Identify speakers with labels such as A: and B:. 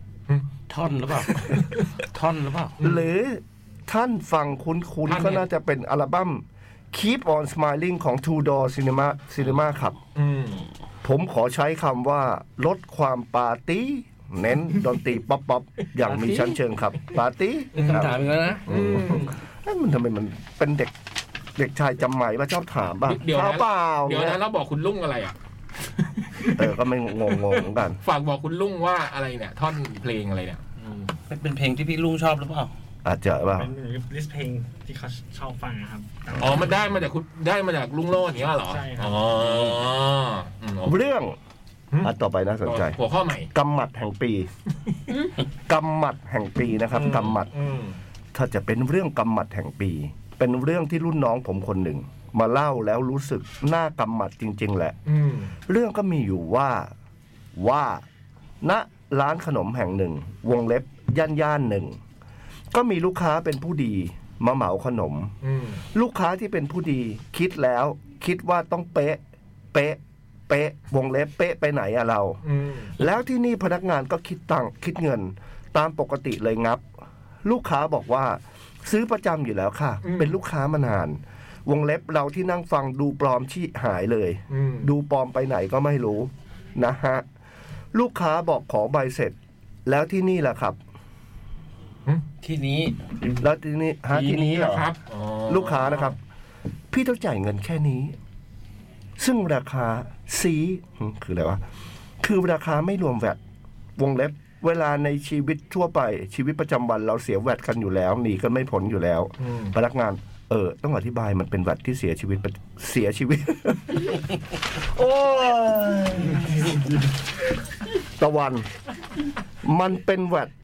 A: ท่อนหรือเปล่า ท่อนหรือเปล่า
B: หรือท่านฟังคุ้นๆ
C: ท่านเนี่ย
B: ก็น่าจะเป็นอัลบั้ม Keep on Smiling ของ Two Door Cinema Cinema ครับ
C: อืม
B: ผมขอใช้คำว่าลดความปาร์ตี้เน้นดนตรีป๊อปๆ อย่างมีชั้นเชิงครับ ปาร์ตี้
A: เป็น
B: ครับ
A: คำถามอีกแล้วนะ
C: อืม
B: เอ้ยมันทำไมมันเป็นเด็กเด็กชายจำไหมว่าชอบถามบ้าง
C: เดี๋ยวนะ
B: เปล่าๆ
C: เดี๋ยว
B: เนี่
C: นะ
B: ย
C: เราบอกคุณลุงอะไรอ่ะ
B: เออก็ไม่งงๆเหมือนกัน
C: ฝากบอกคุณลุงว่าอะไรเนี่ย ท่อนเพลงอะไรเนี่ย
A: เป็นเป็นเพลงที่พี่ลุงชอบหรือเปล่า
B: อาจจะเปล่า
D: เป็นลิสต์เพลงที่เขาชอบฟังนะครับ
C: อ๋อ มันได้มาจากคุณได้มาจากลุงโลดอย่างเงี้ยเหรอ
D: ใช่ครับ
C: อ๋ออืมโอเค
B: เรื่องอ่ะต่อไปน่าสนใจ
C: หัวข้อใหม่
B: กำหมัดแห่งปีกำหมัดแห่งปีนะครับกำหมัด
C: อืม
B: ถ้าจะเป็นเรื่องกำหมัดแห่งปี เป็นเรื่องที่รุ่นน้องผมคนหนึ่ง มาเล่าแล้วรู้สึกน่ากำหมัดจริง ๆ แหละ
C: อืม
B: เรื่องก็มีอยู่ว่าว่าณร้านขนมแห่งหนึ่ง วงเล็บย่านย่านหนึ่ง ก็มีลูกค้าเป็นผู้ดีมาเหมาขนม
C: อืม
B: ลูกค้าที่เป็นผู้ดีคิดแล้ว คิดว่าต้องเป๊ะ เป๊ะ เป๊ะ วงเล็บเป๊ะไปไหนอะเรา
C: อืม
B: แล้วที่นี่พนักงานก็คิดตังค์คิดเงินตามปกติเลยงับ ลูกค้าบอกว่า ซื้อประจำอยู่แล้วค่ะ
C: อืม
B: เป็นลูกค้ามานาน วงเล็บเราที่นั่งฟังดูปลอมที่หายเลย
C: อืม
B: ดูปลอมไปไหนก็ไม่รู้นะฮะ ลูกค้าบอกขอใบเสร็จ แล้วที่นี่แหละครับ
A: ที่นี้
B: แล้วที่นี่ฮะที่นี่เหรอ
C: นะครับ
B: ลูกค้านะครับ พี่ต้องจ่ายเงินแค่นี้ ซึ่งราคาซีอืมคืออะไรวะ คือราคาไม่รวมแวดวงเล็บ เวลาในชีวิตทั่วไป ชีวิตประจำวันเราเสียแวดกันอยู่แล้วหนีก็ไม่พ้นอยู่แล้ว
C: อืม
B: พนักงาน เออ ต้องอธิบายมันเป็นแวดที่เสียชีวิตประเสียชีวิต โอ้ยตะวัน มันเป็นแวด